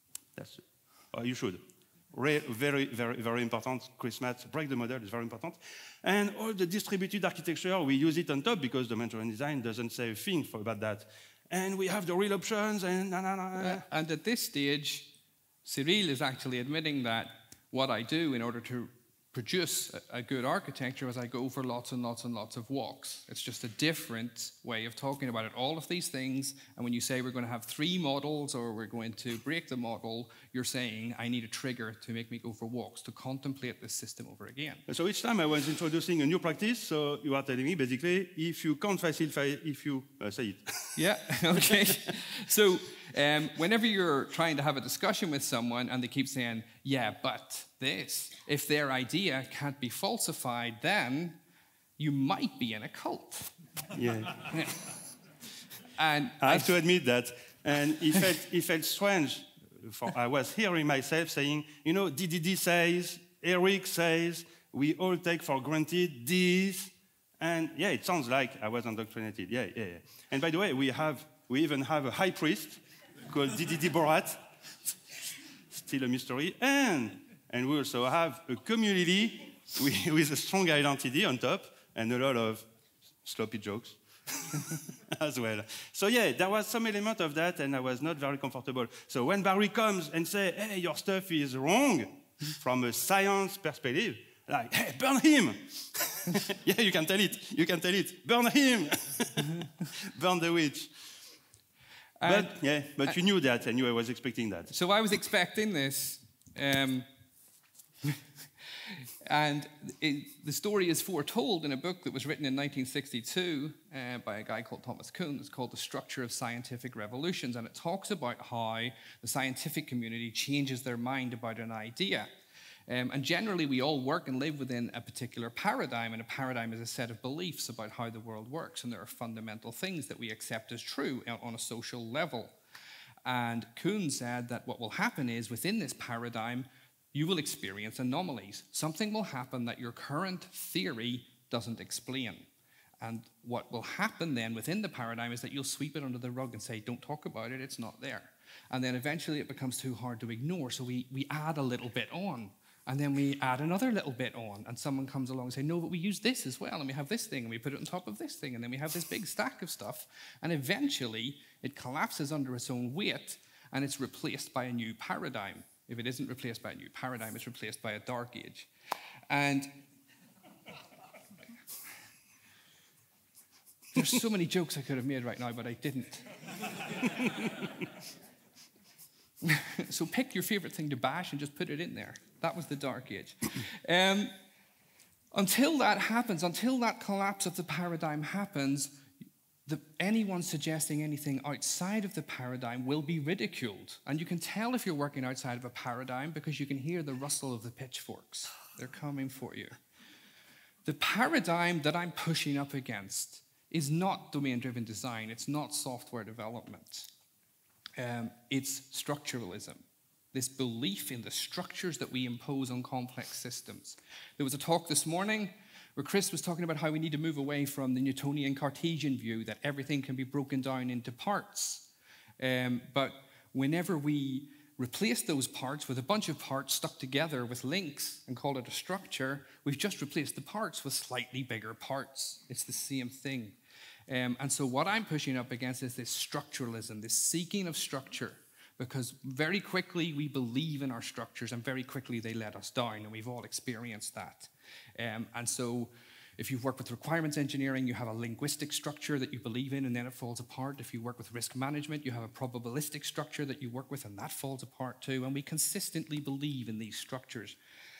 That's, oh, you should. Re very, very, very important. Chris Matts, break the model is very important. And all the distributed architecture, we use it on top because the domain design doesn't say a thing for, about that. And we have the real options and na, na, na. Uh, and at this stage, Cyrille is actually admitting that what I do in order to produce a, good architecture as I go for lots and lots and lots of walks. It's just a different way of talking about it. All of these things, and when you say we're going to have three models or we're going to break the model, you're saying I need a trigger to make me go for walks, to contemplate this system over again. So each time I was introducing a new practice, so you are telling me basically if you can't facilitate, if you uh, say it. yeah, okay. so um, whenever you're trying to have a discussion with someone and they keep saying, yeah, but this, if their idea can't be falsified, then you might be in a cult. Yeah. yeah. And I have I, to admit that. And it felt, it felt strange. For, I was hearing myself saying, you know, DDD says, Eric says, we all take for granted this. And yeah, it sounds like I was indoctrinated. Yeah, yeah, yeah. And by the way, we have, we even have a high priest called DDD Borat. Still a mystery. And, and we also have a community with, a strong identity on top and a lot of sloppy jokes. as well. So yeah, there was some element of that, and I was not very comfortable. So when Barry comes and say, "Hey, your stuff is wrong," from a science perspective, like, "Hey, burn him!" yeah, you can tell it. You can tell it. Burn him. burn the witch. But yeah, but you knew that, and you I was expecting that. So I was expecting this. Um, and it, the story is foretold in a book that was written in 1962 uh, by a guy called Thomas Kuhn. It's called The Structure of Scientific Revolutions. And it talks about how the scientific community changes their mind about an idea. Um, and generally, we all work and live within a particular paradigm, and a paradigm is a set of beliefs about how the world works. And there are fundamental things that we accept as true on- on a social level. And Kuhn said that what will happen is within this paradigm, you will experience anomalies. Something will happen that your current theory doesn't explain. And what will happen then within the paradigm is that you'll sweep it under the rug and say, don't talk about it, it's not there. And then eventually it becomes too hard to ignore. So we, we add a little bit on. And then we add another little bit on. And someone comes along and say, no, but we use this as well. And we have this thing and we put it on top of this thing. And then we have this big stack of stuff. And eventually it collapses under its own weight and it's replaced by a new paradigm. If it isn't replaced by a new paradigm, it's replaced by a dark age. And there's so many jokes I could have made right now, but I didn't. so pick your favorite thing to bash and just put it in there. That was the dark age. Um, until that happens, until that collapse of the paradigm happens, anyone suggesting anything outside of the paradigm will be ridiculed. And you can tell if you're working outside of a paradigm because you can hear the rustle of the pitchforks. They're coming for you. The paradigm that I'm pushing up against is not domain driven design, it's not software development. Um, it's structuralism, this belief in the structures that we impose on complex systems. There was a talk this morning where Chris was talking about how we need to move away from the Newtonian Cartesian view that everything can be broken down into parts. Um, but whenever we replace those parts with a bunch of parts stuck together with links and call it a structure, we've just replaced the parts with slightly bigger parts. It's the same thing. Um, and so, what I'm pushing up against is this structuralism, this seeking of structure, because very quickly we believe in our structures and very quickly they let us down, and we've all experienced that. Um, and so, if you work with requirements engineering, you have a linguistic structure that you believe in and then it falls apart. If you work with risk management, you have a probabilistic structure that you work with and that falls apart too. And we consistently believe in these structures.